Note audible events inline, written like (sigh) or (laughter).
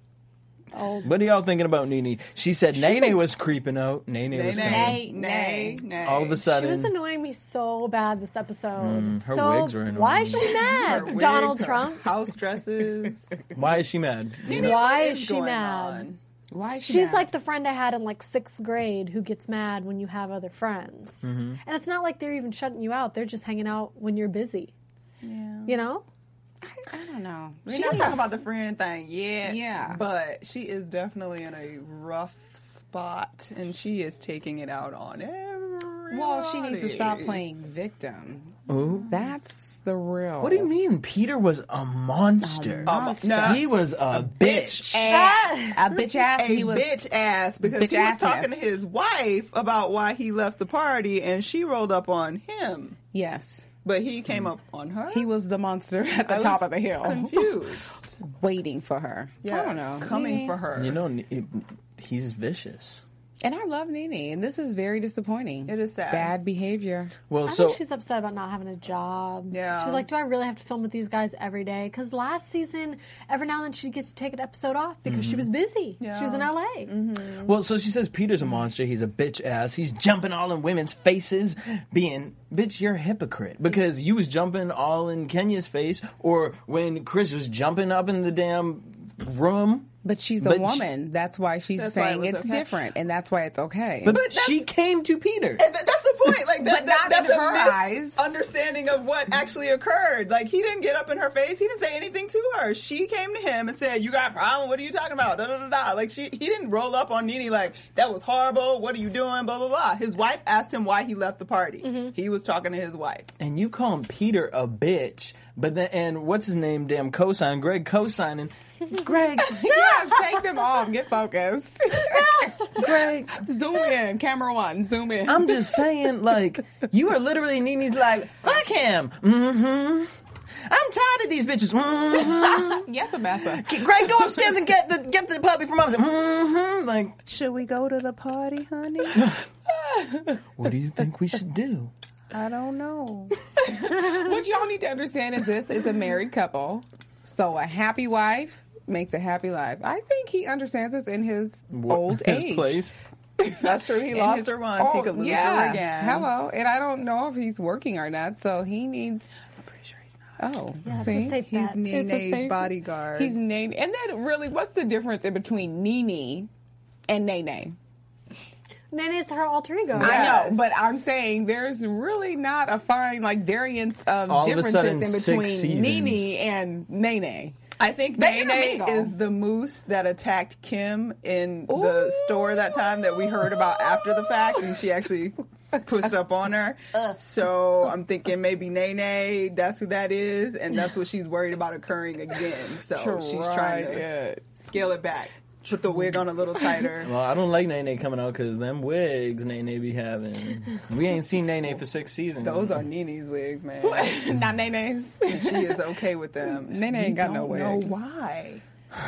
What are y'all thinking about Nini? She said Nene was creeping out. Nene, was coming. Nay, nay, nay. All of a She sudden, was annoying me so bad this episode. Mm, her so wigs were annoying. why is she Her mad? wigs, Donald her Trump. House (laughs) dresses. why is she mad? Why What is she going mad? on? Why is she She's mad? like the friend I had in like sixth grade who gets mad when you have other friends, Mm-hmm. and it's not like they're even shutting you out. They're just hanging out when you're busy. Yeah. You know. I don't know. We're She not is- talking about the friend thing yet. Yeah. But she is definitely in a rough spot, and she is taking it out on everybody. Well, she needs to stop playing victim. Ooh. That's the real. What do you mean? Peter was a monster. Oh. monster. No. He was a, bitch. Ass. A bitch ass. a he was. bitch ass because bitch he was ass talking ass. to his wife about why he left the party and she rolled up on him, Yes. but he came up on her. Mm. He was the monster (laughs) at the I was top of the hill, Confused. waiting for her. (laughs) I don't Yes, know. Coming Yeah. for her. You know, it- he's vicious. And I love Nene, and this is very disappointing. It is sad. Bad behavior. Well, I so think she's upset about not having a job. Yeah. She's like, do I really have to film with these guys every day? Because last season, every now and then she'd get to take an episode off because Mm-hmm. she was busy. She was in LA. well, so she says Peter's a monster. He's a bitch ass. He's jumping all in women's faces, being bitch. You're a hypocrite because you was jumping all in Kenya's face, or when Chris was jumping up in the damn room. But she's a But she- woman. that's why she's That's why it saying was it's okay. different, and that's why it's okay. But, she came to Peter. Th- That's the point. Like that, But that- not in that's her a eyes. misunderstanding of what actually occurred. Like he didn't get up in her face. He didn't say anything to her. She came to him and said, "You got a problem? What are you talking about?" Da da da da. Like she, he didn't roll up on Nene like that was horrible. What are you doing? Blah blah blah. His wife asked him why he left the party. Mm-hmm. He was talking to his wife. and you call him Peter a bitch, but then and what's his name? Damn cosign, Greg cosigning. Greg, yes, (laughs) take them off. Get focused. (laughs) (laughs) Greg. zoom in. Camera one. Zoom in. I'm just saying, like you are literally Nini's like fuck him. Mm-hmm. I'm tired of these bitches. Mm-hmm. yes, Amasa. Greg, go upstairs and get the get the puppy from upstairs. Mm-hmm. Like, Should we go to the party, honey? what do you think we should do? I don't know. What y'all need to understand is this is a married couple. So a happy wife makes a happy life. I think he understands this in his old His age. place. That's true. He In lost his- her once. he oh, could lose yeah. her again. Hello. And I don't know if he's working or not, so he needs Oh, it's a see? safe He's bet. It's a Nene's safe- bodyguard. He's Nene. And then really, what's the difference in between Nene and Nene? Nene's her alter ego. I know, but I'm saying there's really not a fine like variance of All of a differences sudden, six in between seasons. Nene and Nene. I think Nene They intermingle. is the moose that attacked Kim in the store that time that we heard about after the fact, and she actually pushed up on her. So I'm thinking maybe Nene, that's who that is, and that's what she's worried about occurring again. So she's trying to it. scale it back, put the wig on a little tighter. Well, I don't like Nene coming out because them wigs Nene be having. We ain't seen Nene for six seasons. Those are Nene's wigs, man. uh, (laughs) not Nene's. And she is okay with them. Nene ain't got no don't wig. know why.